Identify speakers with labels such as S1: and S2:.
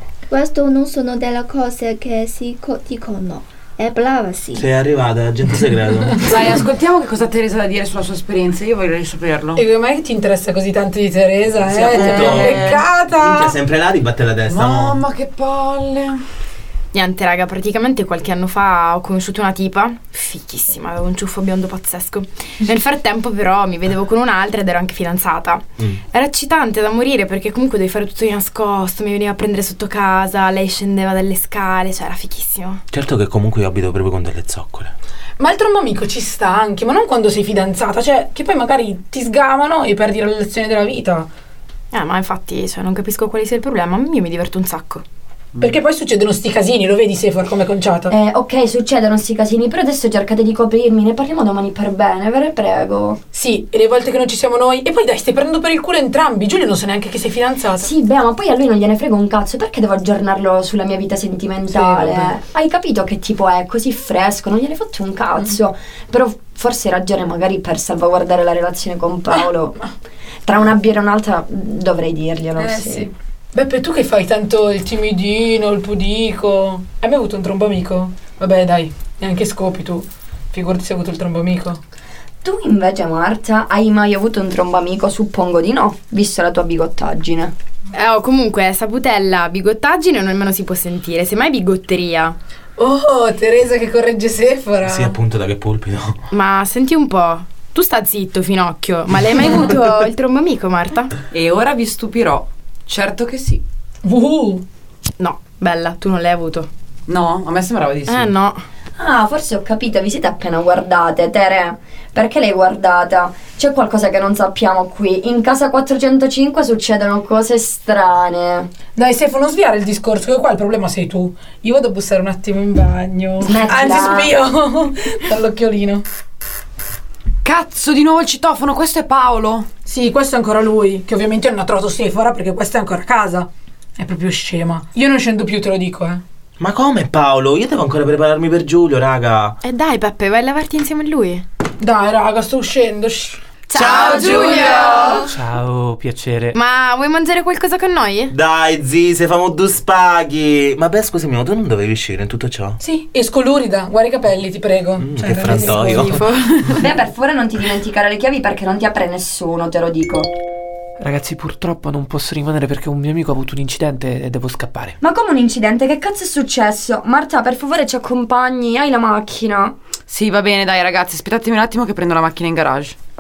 S1: Questo non sono delle cose che si co- dicono. È brava sì.
S2: Sei arrivata, agente segreto.
S3: Dai, ascoltiamo che cosa ha Teresa da dire sulla sua esperienza, io vorrei saperlo.
S2: Eh,
S4: E come mai ti interessa così tanto di Teresa?
S2: Sì,
S4: eh?
S2: appunto.
S4: Ti è
S2: Minchia,
S4: Beccata!
S2: sempre là ribatte
S3: Eh,
S2: la testa. mo.
S3: Mamma, che palle.
S5: Niente, raga, praticamente qualche anno fa ho conosciuto una tipa, fichissima, aveva un ciuffo biondo pazzesco. Nel frattempo, però, mi vedevo con un'altra ed ero anche fidanzata.
S2: Mm.
S5: Era eccitante da morire perché comunque dovevi fare tutto di nascosto, mi veniva a prendere sotto casa, lei scendeva dalle scale, cioè era fichissimo.
S2: Certo che comunque io abito proprio con delle zoccole.
S4: Ma il trombamico ci sta anche, ma non quando sei fidanzata, cioè, che poi magari ti sgamano e perdi la relazione della vita.
S5: Eh, ma infatti, cioè, non capisco quale sia il problema, ma io mi diverto un sacco.
S2: Mm.
S4: Perché poi succedono sti casini, lo vedi Sephora come è conciata?
S6: Eh, ok, succedono sti casini, però adesso cercate di coprirmi, ne parliamo domani per bene, ve ne prego.
S4: Sì, e le volte che non ci siamo noi. E poi dai, stai prendendo per il culo entrambi. Giulio non sa neanche che sei fidanzata.
S6: Sì, beh, ma poi a lui non gliene frega un cazzo, perché devo aggiornarlo sulla mia vita sentimentale?
S4: Sì, vabbè.
S6: Hai capito che tipo è così fresco, non gliene fotte un cazzo. Però forse hai ragione magari per salvaguardare la relazione con Paolo. Tra una birra e un'altra dovrei dirglielo,
S4: Eh,
S6: sì.
S4: Beppe, tu che fai tanto il timidino, il pudico? Hai mai avuto un trombamico? Vabbè, dai, neanche scopi tu. Figurati se hai avuto il trombamico.
S6: Tu invece, Marta, hai mai avuto un trombamico? Suppongo di no, visto la tua bigottaggine.
S5: Eh, oh, comunque, saputella, bigottaggine non nemmeno si può sentire, semmai bigotteria.
S4: Oh, Teresa che corregge Sephora.
S2: Sì, appunto, da che pulpito.
S5: Ma senti un po'. Tu sta zitto, Finocchio, ma l'hai mai avuto il trombo amico, Marta?
S3: E ora vi stupirò. Certo che sì.
S4: Uh,
S5: No, bella, tu non l'hai avuto.
S3: No, a me sembrava di sì.
S5: Eh no.
S6: Ah, forse ho capito, vi siete appena guardate, Tere. Perché l'hai guardata? C'è qualcosa che non sappiamo qui. In casa 405 succedono cose strane.
S4: Dai, Stefano, non sviare il discorso, che qua il problema sei tu. Io vado a bussare un attimo in bagno.
S6: Smettila.
S4: Anzi, spio dall'occhiolino.
S3: Cazzo, di nuovo il citofono, questo è Paolo.
S4: Sì, questo è ancora lui, che ovviamente non ha trovato Sephora perché questa è ancora a casa. È proprio scema. Io non scendo più, te lo dico, eh.
S2: Ma come Paolo? Io devo ancora prepararmi per Giulio, raga.
S5: E Eh, dai, Peppe, vai a lavarti insieme a lui.
S4: Dai, raga, sto uscendo. shh.
S5: Ciao, Giulio!
S7: Ciao, piacere.
S5: Ma vuoi mangiare qualcosa con noi?
S2: Dai, zi, se famo due spaghi. Ma beh, scusami, ma tu non dovevi uscire in tutto ciò? Mm,
S4: Sì, esco lurida, guarda i capelli, ti prego. Cioè,
S2: che
S4: veramente
S2: frantoio.
S4: schifo.
S6: Beh, per favore non ti dimenticare le chiavi perché non ti apre nessuno, te lo dico.
S7: Ragazzi, purtroppo non posso rimanere perché un mio amico ha avuto un incidente e devo scappare.
S6: Ma come un incidente, che cazzo è successo? Marta, per favore ci accompagni, hai la macchina.
S3: Sì, va bene, dai ragazzi, aspettatemi un attimo che prendo la macchina in garage.